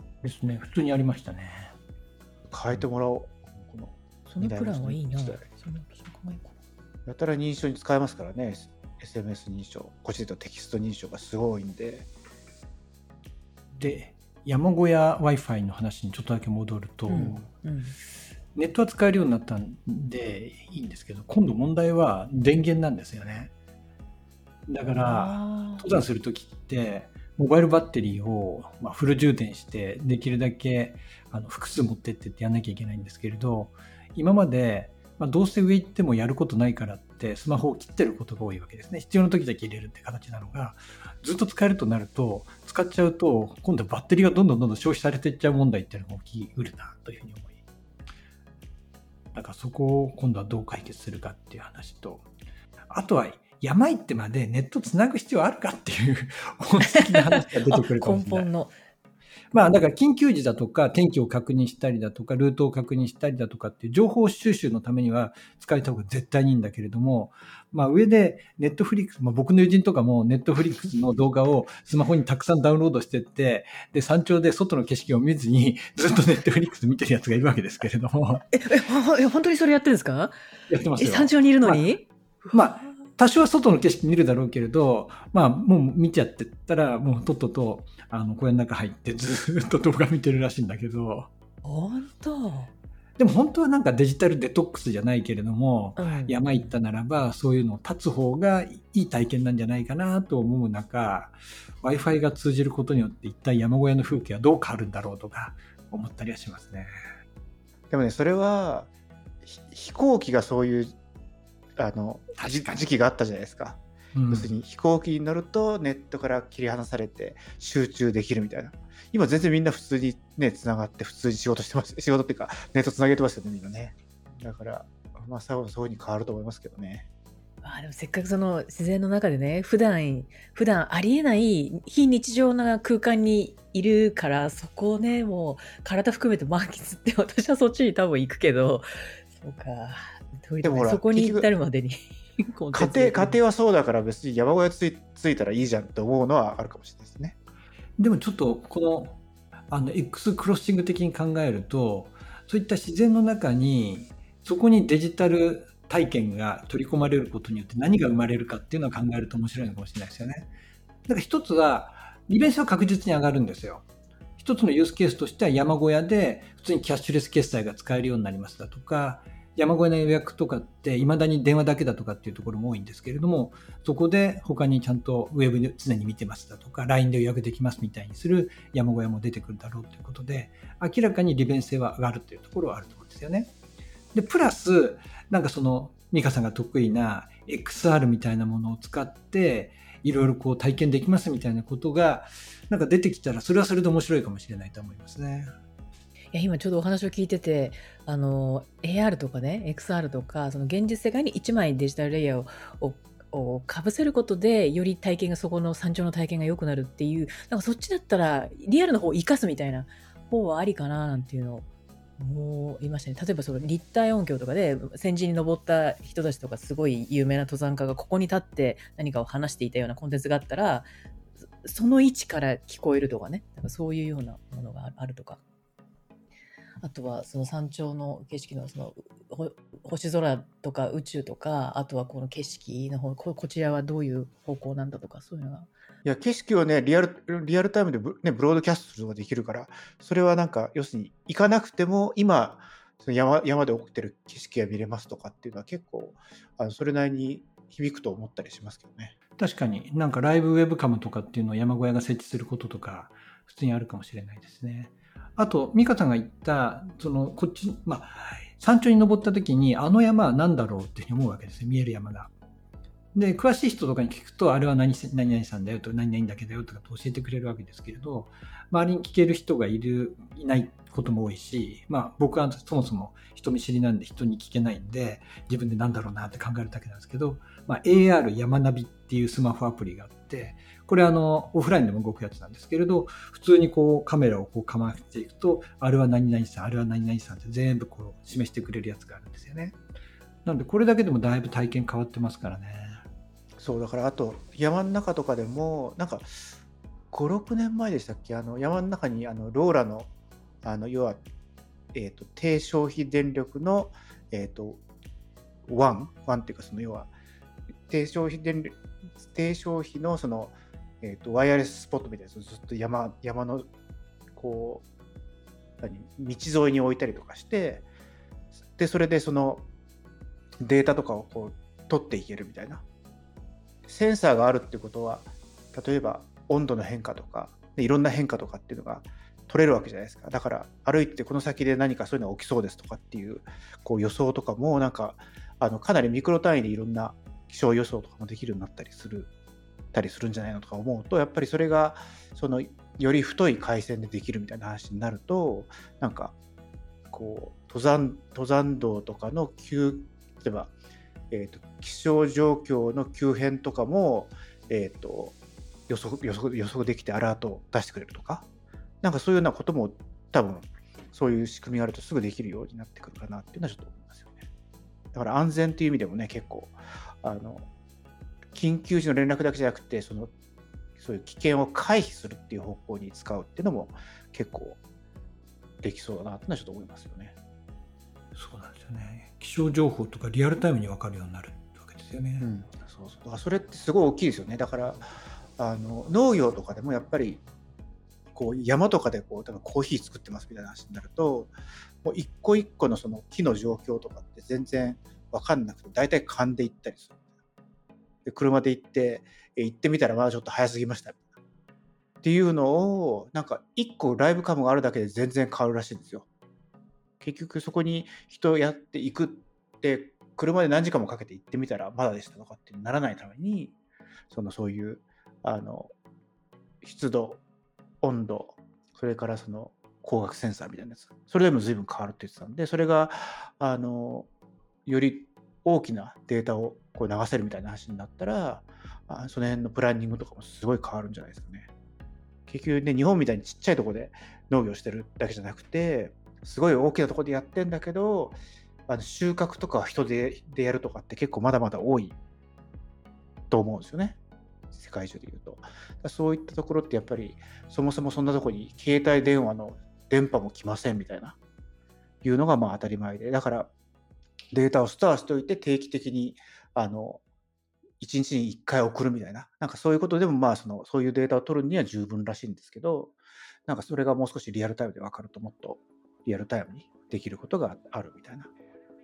ですね。普通にありましたね。変えてもらおう。そのプランはいいな。そのその考えかやたら認証に使えますからね、SMS 認証、こっちで言うとテキスト認証がすごいんで、で、山小屋 Wi-Fi の話にちょっとだけ戻ると、な。うんうんネットは使えるようになったんでいいんですけど、今度問題は電源なんですよね。だから、登山するときって、モバイルバッテリーを、まあ、フル充電して、できるだけあの複数持ってってってやんなきゃいけないんですけれど、今まで、まあ、どうせ上行ってもやることないからって、スマホを切ってることが多いわけですね。必要な時だけ入れるって形なのが、ずっと使えるとなると、使っちゃうと、今度バッテリーがどんどんどんどん消費されていっちゃう問題っていうのが起きうるな、というふうに思い。だからそこを今度はどう解決するかっていう話と、あとは山行ってまでネットつなぐ必要あるかっていう本質的な話が出てくるかも根しれない。本の。まあだから緊急時だとか天気を確認したりだとかルートを確認したりだとかっていう情報収集のためには使えた方が絶対にいいんだけれども、まあ上でネットフリックス、まあ僕の友人とかもネットフリックスの動画をスマホにたくさんダウンロードしてって、で山頂で外の景色を見ずに ずっとネットフリックス見てるやつがいるわけですけれども。え、え、本当にそれやってるんですか？やってますよ。山頂にいるのに、まあ、まあ多少は外の景色見るだろうけれど、まあ、もう見ちゃってたら、もうとっとと、あの、小屋の中入ってずっと動画見てるらしいんだけど。本当？でも本当はなんかデジタルデトックスじゃないけれども、うん、山行ったならばそういうのを立つ方がいい体験なんじゃないかなと思う中 w i f i が通じることによって一体山小屋の風景はどう変わるんだろうとか思ったりはしますね。でもねそれは飛行機がそういうあの時期があったじゃないですか。うん、要するに飛行機に乗るとネットから切り離されて集中できるみたいな。今全然みんな普通にね、つながって普通に仕事してます。仕事っていうかネットつなげてますよね、みんなね。だから、まあ最後そういうふうに変わると思いますけどね。あでもせっかくその自然の中でね、普段、普段ありえない非日常な空間にいるから、そこをね、もう体含めて満喫って 私はそっちに多分行くけど、そうか。でもほらそこに至るまでに 家庭家庭はそうだから別に山小屋ついついたらいいじゃんって思うのはあるかもしれないですね。でもちょっとこのあの X クロッシング的に考えるとそういった自然の中にそこにデジタル体験が取り込まれることによって何が生まれるかっていうのを考えると面白いのかもしれないですよね。だから一つは利便性は確実に上がるんですよ。一つのユースケースとしては山小屋で普通にキャッシュレス決済が使えるようになりますだとか山越えの予約とかっていまだに電話だけだとかっていうところも多いんですけれどもそこで他にちゃんとウェブで常に見てますだとか LINE で予約できますみたいにする山小屋も出てくるだろうということで明らかに利便性は上がるというところはあると思うんですよね。でプラスなんかその美香さんが得意な XR みたいなものを使っていろいろこう体験できますみたいなことがなんか出てきたらそれはそれで面白いかもしれないと思いますね。いや今ちょうどお話を聞いててあの AR とかね XR とかその現実世界に1枚デジタルレイヤーををかぶせることでより体験がそこの山頂の体験が良くなるっていうなんかそっちだったらリアルの方を生かすみたいな方はありかななんていうのをもう言いましたね。例えばその立体音響とかで先人に登った人たちとかすごい有名な登山家がここに立って何かを話していたようなコンテンツがあったらその位置から聞こえるとかねなんかそういうようなものがあるとか。あとはその山頂の景色のその星空とか宇宙とかあとはこの景色の方こちらはどういう方向なんだとかそういうのが。いや景色をねリアルリアルタイムでブ,、ね、ブロードキャストすることができるからそれはなんか要するに行かなくても今その山山で起きてる景色が見れますとかっていうのは結構あのそれなりに響くと思ったりしますけどね。確かになんかライブウェブカムとかっていうのを山小屋が設置することとか普通にあるかもしれないですね。あと、美香さんが言った、その、こっち、まあ、山頂に登った時に、あの山は何だろうっていうふうに思うわけですよ。見える山が。で、詳しい人とかに聞くと、あれは何何々さんだよと、何々だけだよとか教えてくれるわけですけれど、周りに聞ける人がいる、いないことも多いし、まあ僕はそもそも人見知りなんで人に聞けないんで、自分で何だろうなって考えるだけなんですけど、まあ、AR 山ナビっていうスマホアプリがあって、これあの、オフラインでも動くやつなんですけれど、普通にこうカメラをこう構えていくと、あれは何々さん、あれは何々さんって全部こう示してくれるやつがあるんですよね。なのでこれだけでもだいぶ体験変わってますからね。そう、だからあと山の中とかでも、なんか5、6年前でしたっけ？あの山の中にあのローラの、あの要は、えーと、低消費電力の、えーと、ワン、ワンっていうかその要は低消費電力低消費のそのえーと、ワイヤレススポットみたいなやつずっと山山のこう何道沿いに置いたりとかしてでそれでそのデータとかをこう取っていけるみたいな。センサーがあるってことは例えば温度の変化とかいろんな変化とかっていうのが取れるわけじゃないですか。だから歩いてこの先で何かそういうのが起きそうですとかっていうこう予想とかもなんかあのかなりミクロ単位でいろんな気象予想とかもできるようになったりするたりするんじゃないのとか思うとやっぱりそれがそのより太い回線でできるみたいな話になるとなんかこう登山登山道とかの急例えば、えーと、気象状況の急変とかも、えーと、予測予測予測できてアラートを出してくれるとかなんかそういうようなことも多分そういう仕組みがあるとすぐできるようになってくるかなっていうのはちょっと思いますよね。だから安全っていう意味でもね、結構、あの、緊急時の連絡だけじゃなくて、その、そういう危険を回避するっていう方向に使うっていうのも結構できそうだなってのはちょっと思いますよね。そうなんですよね。気象情報とかリアルタイムに分かるようになるわけですよね。うん、そうそうそれってすごい大きいですよね。だからあの農業とかでもやっぱりこう山とかでこう多分コーヒー作ってますみたいな話になるともう一個一個のその木の状況とかって全然分かんなくて大体勘で行ったりする。で車で行って行ってみたらまだちょっと早すぎましたっていうのをなんか一個ライブカムがあるだけで全然変わるらしいんですよ。結局そこに人やっていくって車で何時間もかけて行ってみたらまだでしたとかってならないためにそのそういうあの湿度温度それからその光学センサーみたいなやつそれでも随分変わるって言ってたんでそれがあのより大きなデータをこう流せるみたいな話になったらあその辺のプランニングとかもすごい変わるんじゃないですかね。結局ね日本みたいにちっちゃいとこで農業してるだけじゃなくてすごい大きなとこでやってんだけどあの収穫とか人ででやるとかって結構まだまだ多いと思うんですよね。世界中で言うと。そういったところってやっぱりそもそもそんなとこに携帯電話の電波も来ませんみたいないうのがまあ当たり前でだからデータをストアしておいて定期的にあの1日に1回送るみたいななんかそういうことでもまあそのそういうデータを取るには十分らしいんですけどなんかそれがもう少しリアルタイムで分かるともっとリアルタイムにできることがあるみたいな